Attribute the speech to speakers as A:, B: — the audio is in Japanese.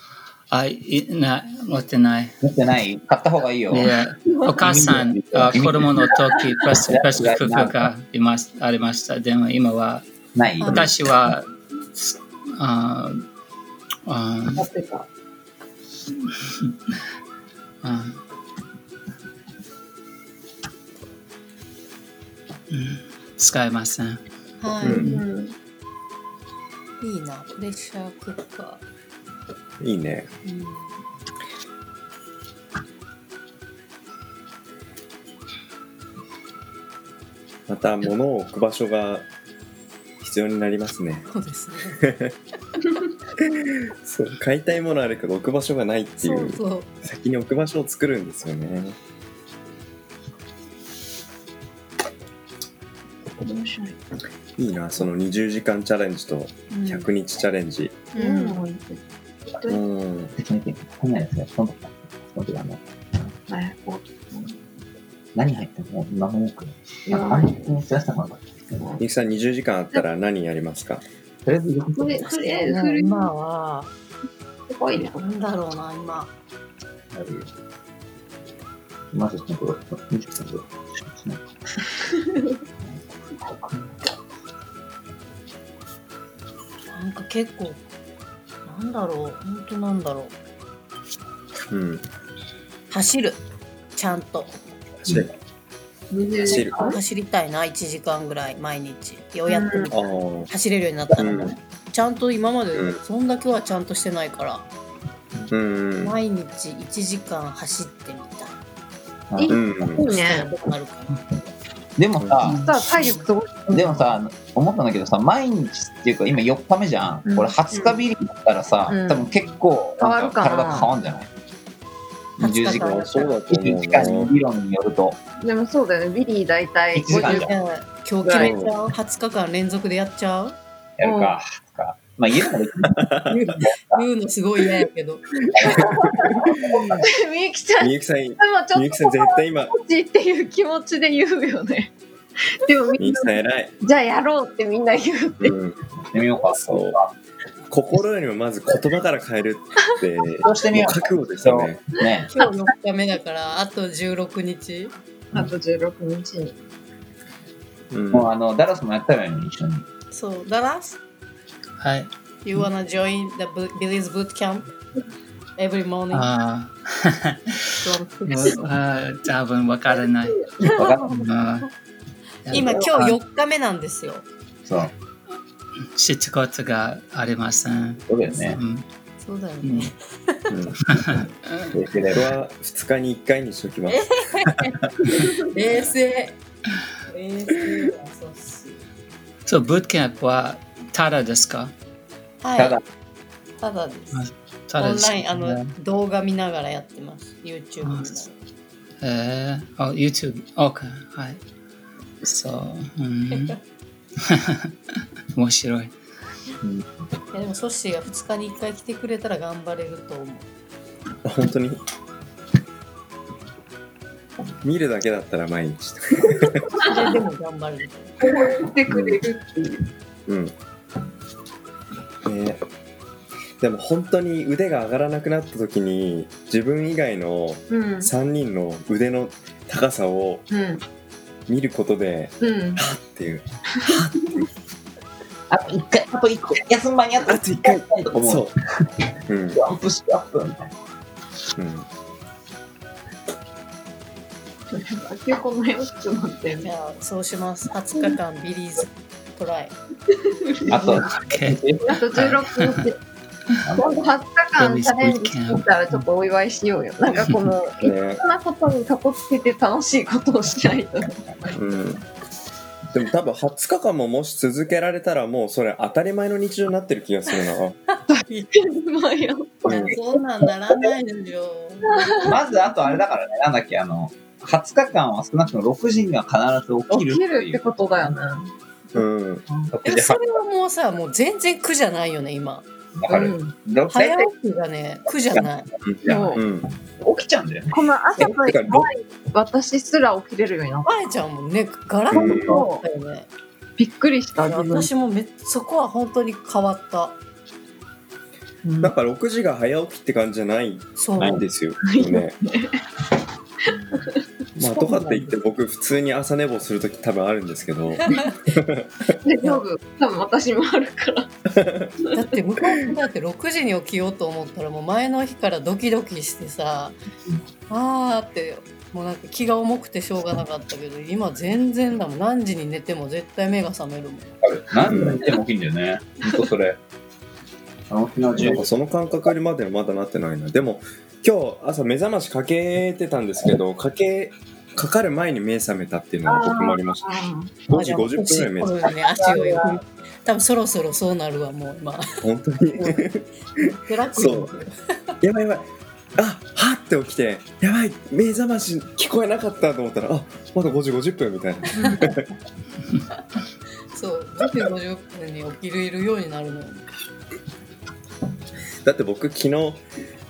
A: I eat not what did I?
B: ー持ってない買った方がいいよ
A: Yeah. お母さん、あ子供の時、プラスプラスクックがいますありました。でも今は、
B: ない
C: うん
A: 私は、すあーあー
D: 持ってた。
A: あーうん使えません。
C: は
E: う
D: うんん。
C: い。いいな、プレッシャークッカ
E: いいね
C: ー。うん
E: また物を置く場所が必要になりますね
C: そうですね。
E: そう買いたいものあるけど置く場所がないってい
C: そう
E: う
C: そう。
E: 先に置く場所を作るんですよね
D: 面白い。
E: いいなその20時間チャレンジと100日チャレンジ
C: うん
D: うん。
E: うん
B: 決めてこんなんやつやそんなそんなの
D: はい
B: 何入ってんの今も多く
D: い
B: な
D: や
B: んかあんまり気にしだした方がいい
E: ゆきさん20時間あったら何やりますか
B: とりあえず横
D: と
B: に
D: りとりあえず、
C: も
D: フ
C: う
D: ル
C: 今は、
D: すごいね。
C: なんだろうな、今。
B: あるよまずちょっと20分で
C: なんか結構、なんだろう、本当なんだろう。
E: うん
C: 走る。ちゃんと。
E: 走る走るあ
C: 走りたいな1時間ぐらい毎日ようやっと
E: あー
C: 走れるようになったら、
E: うん
C: ちゃんと今まで
E: うん
C: そんだけはちゃんとしてないから、
E: うんうん
C: 毎日1時間走ってみたい
B: うん
D: いい
E: うん
D: ね。
C: そうなるから
B: でもさ、
D: さあ、体力どう
B: でもさ、思ったんだけどさ、毎日っていうか、今4日目じゃん。
D: うん
B: これ20日ビリだったらさ、
D: うん
B: 多分結構なんか
D: 変わるかな
B: 体変わんじゃない
C: 20
B: ?20 時間
C: 変わ。る
E: そうだと思
B: 1
E: う
B: 時間の
E: ね。
B: 理論によると。
D: でもそうだよね、ビリー大体
B: 一時間
D: 50
B: じゃん
C: じゃあ今日決めちゃう20日間連続でやっちゃう
B: やるか。かまあ、家でもできる
C: 言うのすごい嫌やけど
D: みゆきちゃん、
E: みゆきさん、み
D: 今ちょっ
E: ゆ
D: と
E: きさん絶対今、
D: 欲しいっていう気持ちで言うよね。でもみ
E: みゆ
D: ん
E: きさ
D: な、
E: ん偉い。
D: じゃあやろうってみんな言う。
E: うん。
B: してみようか。
E: そう心よりもまず言葉から変えるって、 も
B: そうしてみ
E: う
B: よう。
E: 覚悟でしたね。
B: ね。
C: 今日4日目だからあと16日
D: あと16日に。
E: うん。
B: もうあの、ダラスもやったよね、 一緒に。
C: そうだな
A: Hi.
C: You wanna join the Bu- Billy's boot camp every morning
A: Ah.
C: from
A: わ多分わからない。
B: わかっ
A: あー
C: 今今日
A: あ
C: 4日目なんですよ
B: たそう。
A: 知ったことがありません。
B: そうだよね
A: う。ん
C: そうだよ
A: うん
C: ね
E: うん
B: そうしてれ
E: 僕
B: ば
E: は2日に1回にしときます。
C: 冷静冷静だそうっす
A: そう、ブートキャンプはただですか
C: はい
B: ただ、
C: ただです
A: た
C: オ
A: だ
C: ン
A: です
C: ラインあの動画見ながらやってます YouTube 見ながら
A: えー、あ、YouTube。OK。はい。そう。うん、 面白い。
C: いやでもソッシーが2日に1回来てくれたら頑張れると思う
E: 本当に。見るだけだったら毎日。
C: それでも頑張れると思う
D: てくれるっていう。
E: うん。ねえでも本当に腕が上がらなくなった時に自分以外の
D: うん。
E: 3人の腕の高さを
D: うん。
E: 見ることで
D: うん。
E: っていう
B: あと一回、あと一個、休む間にあと
E: あと一回
B: とか思う。
E: そううん、
B: アップしてアップみたいな。
E: うん、
D: 結構迷っちゃって
C: じゃあそうします20日間ビリーズトライ
B: あと、
A: OK。
D: あと16日。今度20日間チャレンジしてたらちょっとお祝いしようよ。なんかこの、いろ
E: ね
D: んなことにかこつけて楽しいことをしないと。
E: うん、でも多分20日間ももし続けられたらもうそれ当たり前の日常になってる気がするな、
D: まあよ
E: うん
C: いやそんなんならないでしょ
B: まずあとあれだからね、なんだっけ、あの、20日間は少なくとも6時には必ず起き
D: 起
B: る
D: き
B: って
D: るっ
B: い
D: て
B: う。
D: ことだよね。
E: うん、
C: でもそれはもうさもう全然苦じゃないよね今
B: わか
D: う
B: る。
D: ん。
B: 大
C: 早
B: 体
C: 起きがね苦じゃない
D: そう
E: うん、
B: 起きちゃうんだよね。
D: この朝の
E: てかろ
D: 私すら起きれるようになっ
C: あえちゃんもねガラッ
E: うん
C: と変わったよね
D: た。びっくりした。
C: いや
D: 自分
C: 私もめそこは本当に変わった
D: うん
E: なんか6時が早起きって感じじゃない
C: そう
E: ないんですよ
D: い
E: ね。ま
C: そうなん
E: あ
C: です
E: とかって言って僕普通に朝寝坊する時多分あるんですけど、
D: 大丈夫。多分私もあるから。
C: だって向こうだって6時に起きようと思ったらもう前の日からドキドキしてさあーってもうなんか気が重くてしょうがなかったけど今全然だもん何時に寝ても絶対目が覚めるもん
B: 何時にでも起きるんだよね。ほんとそれ。あの日の
E: な
B: 10
E: んかその感覚にまではまだなってないな。でも今日朝目覚ましかけてたんですけど、かけかかる前に目覚めたっていうのが僕もありました。5時50分ぐらい目覚め
C: ね足をよく多分そろそろそうなるわもう今
E: た。本当に
C: 暗く
E: そうやばいやばい。あはって起きてやばい目覚まし聞こえなかったと思ったらあまだ5時50分みたいな。
C: そう5時50分に起きれるようになるのよ
E: だって僕昨日